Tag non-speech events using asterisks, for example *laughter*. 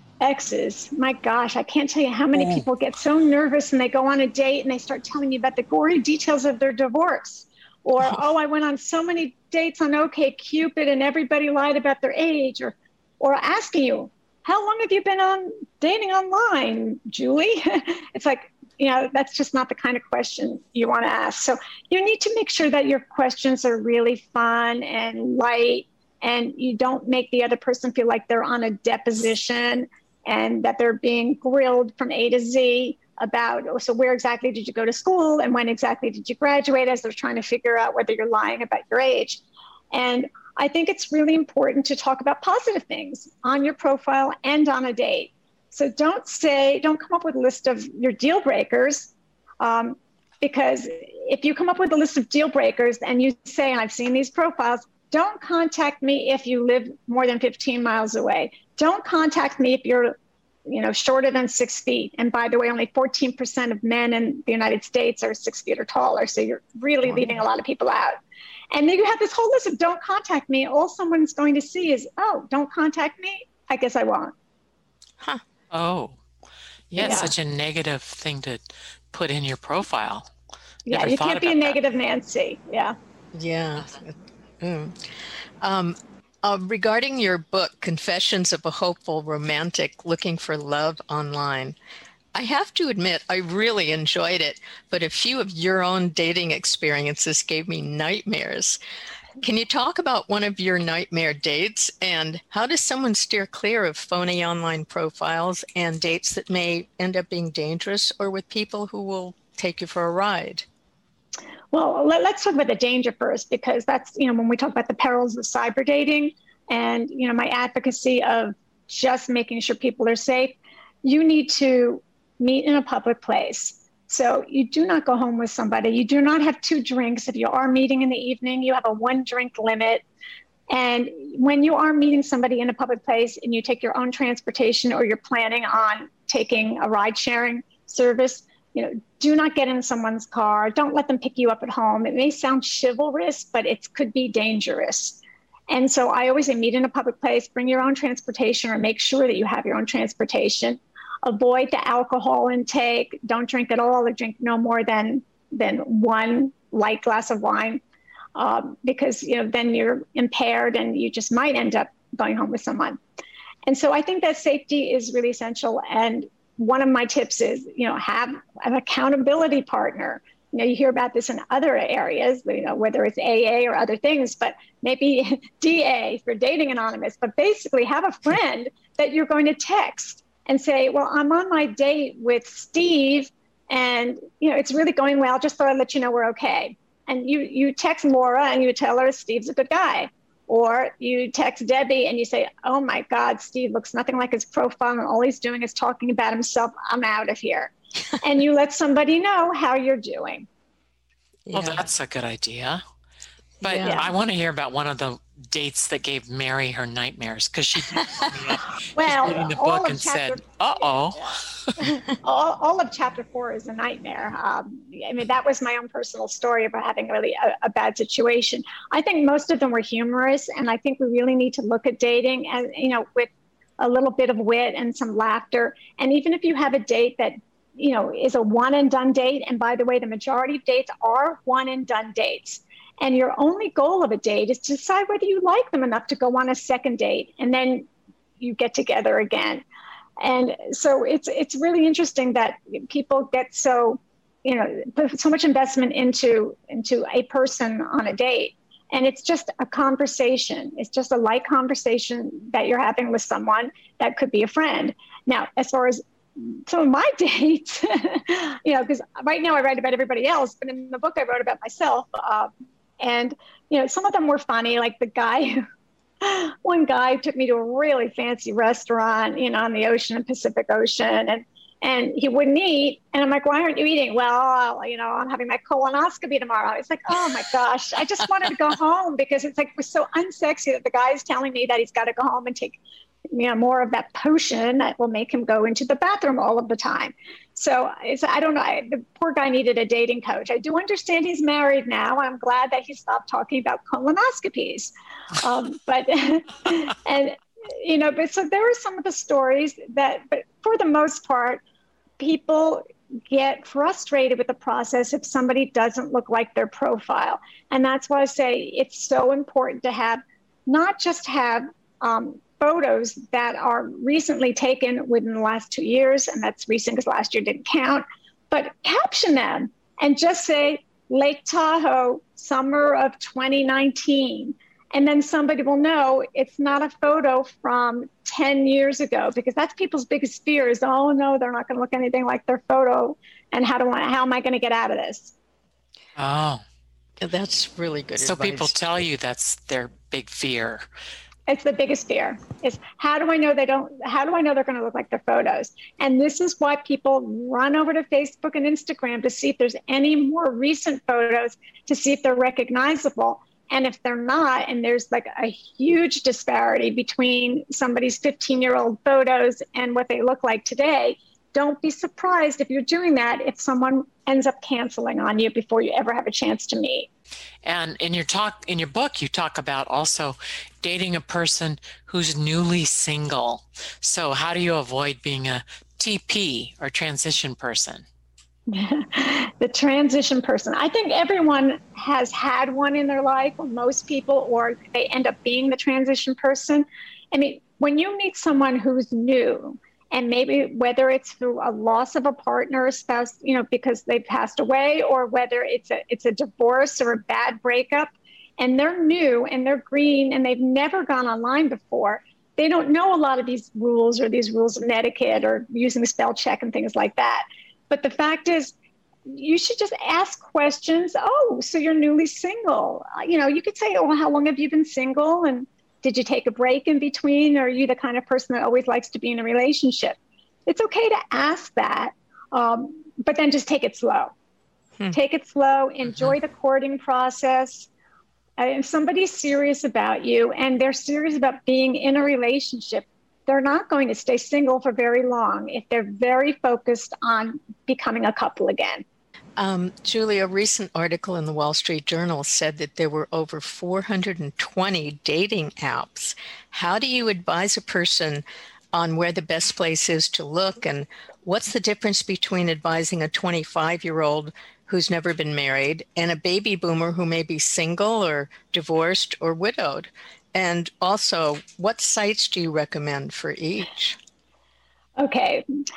exes. My gosh, I can't tell you how many Oh. people get so nervous and they go on a date and they start telling you about the gory details of their divorce. Or, *laughs* oh, I went on so many dates on OK Cupid and everybody lied about their age. Or, or asking you, how long have you been on dating online, Julie? *laughs* it's like, you know, that's just not the kind of question you want to ask. So you need to make sure that your questions are really fun and light and you don't make the other person feel like they're on a deposition and that they're being grilled from A to Z about oh, so where exactly did you go to school and when exactly did you graduate as they're trying to figure out whether you're lying about your age. And I think it's really important to talk about positive things on your profile and on a date. So don't say, don't come up with a list of your deal breakers. Um, because if you come up with a list of deal breakers and you say, and I've seen these profiles, don't contact me if you live more than 15 miles away. Don't contact me if you're you know, shorter than six feet. And by the way, only 14% of men in the United States are six feet or taller. So you're really leaving a lot of people out. And then you have this whole list of don't contact me. All someone's going to see is, oh, don't contact me. I guess I won't. Oh, yeah, Yeah. such a negative thing to put in your profile. Yeah, Never you can't be a about that. negative Nancy. Yeah. Yeah. Mm. Um, uh, regarding your book, Confessions of a Hopeful Romantic Looking for Love Online, I have to admit, I really enjoyed it, but a few of your own dating experiences gave me nightmares. Can you talk about one of your nightmare dates and how does someone steer clear of phony online profiles and dates that may end up being dangerous or with people who will take you for a ride? Well, let, us talk about the danger first, because that's, you know, when we talk about the perils of cyber dating and, you know, my advocacy of just making sure people are safe, you need to meet in a public place. So you do not go home with somebody. You do not have two drinks. If you are meeting in the evening, you have a one drink limit. And when you are meeting somebody in a public place and you take your own transportation or you're planning on taking a ride sharing service, you know, do not get in someone's car. Don't let them pick you up at home. It may sound chivalrous, but it could be dangerous. And so I always say meet in a public place, bring your own transportation or make sure that you have your own transportation. Avoid the alcohol intake. Don't drink at all or drink no more than than one light glass of wine. Um, because you know then you're impaired and you just might end up going home with someone. And so I think that safety is really essential. And one of my tips is, you know, have an accountability partner. You know, you hear about this in other areas, you know, whether it's AA or other things, but maybe *laughs* DA for dating anonymous, but basically have a friend that you're going to text and say, well, I'm on my date with Steve and, you know, it's really going well. Just thought I'd let you know we're okay. And you, you text Laura and you tell her Steve's a good guy. Or you text Debbie and you say, Oh my God, Steve looks nothing like his profile, and all he's doing is talking about himself. I'm out of here. *laughs* and you let somebody know how you're doing. Well, Yeah. that's a good idea. But Yeah. I want to hear about one of the dates that gave Mary her nightmares because she did tell me that. She's Well, reading the all book of and chapter- said, "Uh oh." *laughs* all, all of chapter four is a nightmare. Um, I mean, that was my own personal story about having really a, a bad situation. I think most of them were humorous, and I think we really need to look at dating as you know with a little bit of wit and some laughter. And even if you have a date that you know is a one and done date, and by the way, the majority of dates are one and done dates. And your only goal of a date is to decide whether you like them enough to go on a second date, and then you get together again. And so it's it's really interesting that people get so you know put so much investment into into a person on a date. And it's just a conversation. It's just a light conversation that you're having with someone that could be a friend. Now as far as some of my *laughs* dates you know because right now i write about everybody else but in the book i wrote about myself uh, and you know some of them were funny like the guy *laughs* one guy took me to a really fancy restaurant, you know, on the ocean, Pacific Ocean, and and he wouldn't eat. And I'm like, why aren't you eating? Well, you know, I'm having my colonoscopy tomorrow. It's like, oh my gosh, I just wanted to go *laughs* home because it's like it was so unsexy that the guy's telling me that he's got to go home and take you know more of that potion that will make him go into the bathroom all of the time. So I don't know. I, the poor guy needed a dating coach. I do understand he's married now. I'm glad that he stopped talking about colonoscopies. Um, *laughs* but *laughs* and you know, but so there were some of the stories that, but for the most part, people get frustrated with the process if somebody doesn't look like their profile. And that's why I say it's so important to have not just have um, photos that are recently taken within the last two years, and that's recent because last year didn't count, but caption them and just say Lake Tahoe, summer of 2019 and then somebody will know it's not a photo from 10 years ago because that's people's biggest fear is oh no they're not going to look anything like their photo and how do I how am I going to get out of this? Oh. That's really good so advice. people tell you that's their big fear it's the biggest fear is how do i know they don't how do i know they're going to look like their photos and this is why people run over to facebook and instagram to see if there's any more recent photos to see if they're recognizable and if they're not, and there's like a huge disparity between somebody's 15 year old photos and what they look like today, don't be surprised if you're doing that if someone ends up canceling on you before you ever have a chance to meet. And in your talk in your book you talk about also dating a person who's newly single. So how do you avoid being a TP or transition person? *laughs* the transition person. I think everyone has had one in their life, or most people, or they end up being the transition person. I mean, when you meet someone who's new, and maybe whether it's through a loss of a partner, spouse, you know, because they passed away, or whether it's a it's a divorce or a bad breakup, and they're new and they're green and they've never gone online before. They don't know a lot of these rules or these rules of etiquette or using spell check and things like that. But the fact is, you should just ask questions. Oh, so you're newly single. You know, you could say, Oh, how long have you been single? And did you take a break in between? Or are you the kind of person that always likes to be in a relationship? It's okay to ask that, um, but then just take it slow. Hmm. Take it slow, enjoy mm-hmm. the courting process. If somebody's serious about you and they're serious about being in a relationship, they're not going to stay single for very long if they're very focused on becoming a couple again. Um, Julie, a recent article in the Wall Street Journal said that there were over 420 dating apps. How do you advise a person on where the best place is to look? And what's the difference between advising a 25 year old who's never been married and a baby boomer who may be single or divorced or widowed? And also, what sites do you recommend for each? Okay,